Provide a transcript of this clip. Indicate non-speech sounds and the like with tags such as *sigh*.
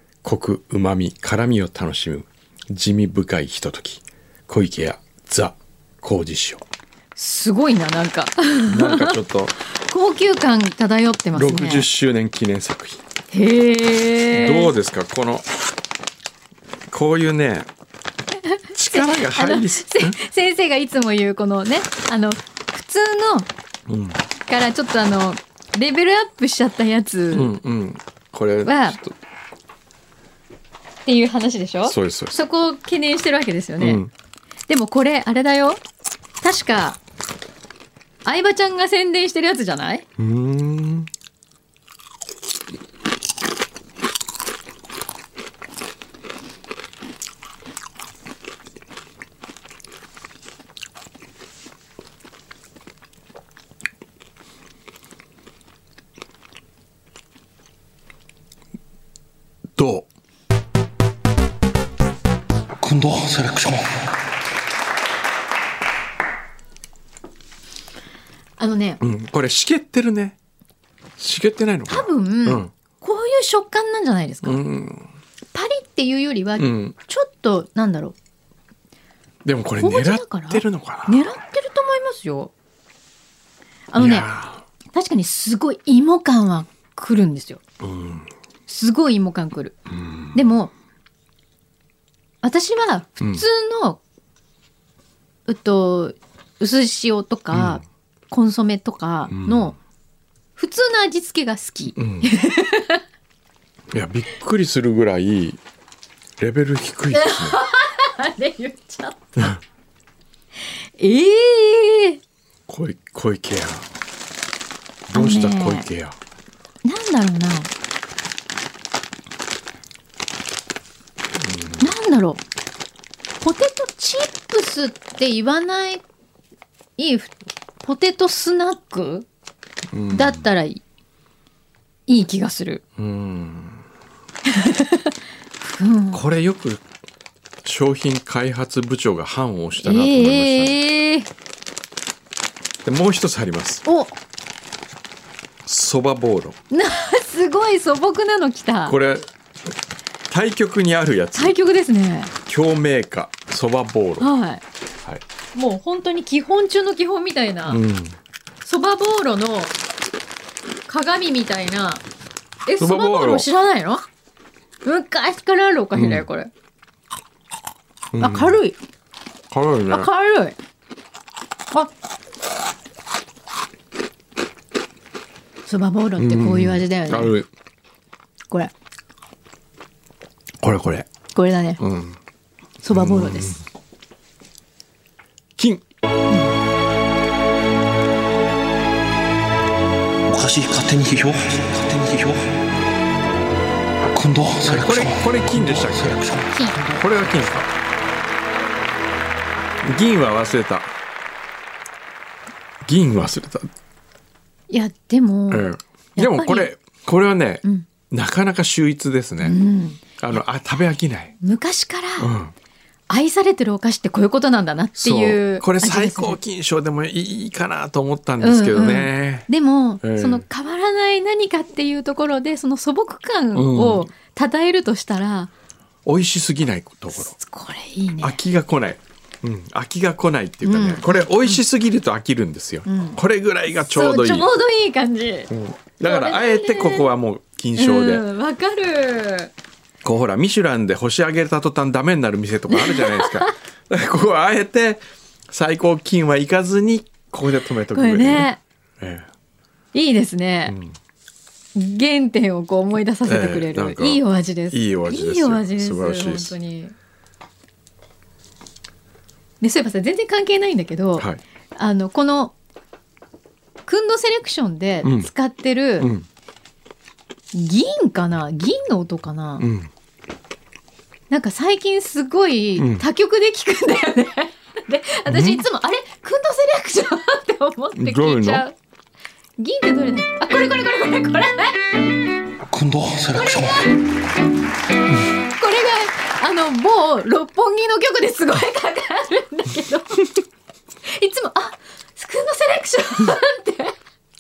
コクうまみ辛みを楽しむ地味深いひととき小池屋ザ麹すごいななんか塩なんかちょっ *laughs* と高級感漂ってますね60周年記念作品へえどうですかこのこういう *laughs* ね力が入りす先生がいつも言うこのねあの普通うの、んからちょっとあのレベルアップしちゃったやつうんうんこれちょはっとっていう話でしょそうですそうですそこを懸念してるわけですよね、うんでもこれあれだよ確か相葉ちゃんが宣伝してるやつじゃないうーんどう今度セレクションあのねうん、これしけってるねしけってないのか多分、うんこういう食感なんじゃないですか、うん、パリっていうよりは、うん、ちょっとなんだろうでもこれ麹だか狙らってるのかな狙ってると思いますよあのいねや確かにすごい芋感はくるんですよーうんすごい芋感くるうんでも私は普通の、うっと薄塩とか、コンソメとかの普通の味付けが好き、うんいやびっくりするぐらいレベル低いですね *laughs* *laughs* あれ言っちゃった *laughs* ええ小い小池屋どうしたあの小ね池屋、なんだろうな。なんだろう。ポテトチップスって言わない、いい、ポテトスナックうんだったらいい,、いい気がする。うんうん。これよく商品開発部長が判を押したなと思いましたね、ええでもう一つありますおそばボーロなすごい素朴なの来たこれ対極にあるやつ対局ですね共鳴化そばボーロ、ははいいもう本当に基本中の基本みたいなうん、そば、ボーロの鏡みたいなえそそばばボーロボーロ知らないの昔からあるお菓子だよこれ、あ軽い軽いねあ軽いあそばボーロってこういう味だよね、軽いこれこれこれこれだねうんそばボーロです金おかしい勝手に批評勝手に批評今度セレクションこれこれ金でしたっけセレクション金これが金ですか銀は忘れた銀忘れた、いやでも、うん、でもこやっれこれはね、うんなかなか秀逸ですね、うん、あのあ食べ飽きない、昔かうらん、愛されてるお菓子ってこういうことなんだなっていうそうこれ最味高がす金賞でもいいかなと思ったんですけどねる、でも、ええその変わらない何かっていうところでその素朴感を称えるとしたら、美味しすぎないとここれいいねろ飽きが来ない、うん、飽きが来ないっていうかね、うんこれ美味しすぎると飽きるんですよ、んこれぐらいがちょうどいいそちょうどいい感じ、だからあえてここはもう金賞で、うんわかるこうほらミシュランで星上げた途端ダメになる店とかあるじゃない *laughs* ですかだからここはあえて最高金は行かずにここで止めとくこぐられいねええいいですね、原点をこう思い出させてくれええなんる、かいいお味ですいいお味ですよいいお味です素晴らしいです本当にでそういえばさ全然関係ないんだけど、はいあのこのくんどセレクションで使ってるうん銀かな、銀の音かな、うんなんか最近すごうんい他局で聞くんだよね。 *laughs* で私いつも「あれくんどセレクション?」って思って聞いちゃう。銀ってどれだあこれこれこれこれこれこれが今度セレクションあの某六本木の曲ですごいかかるんだけどいつも「あくんどセレクション」ってち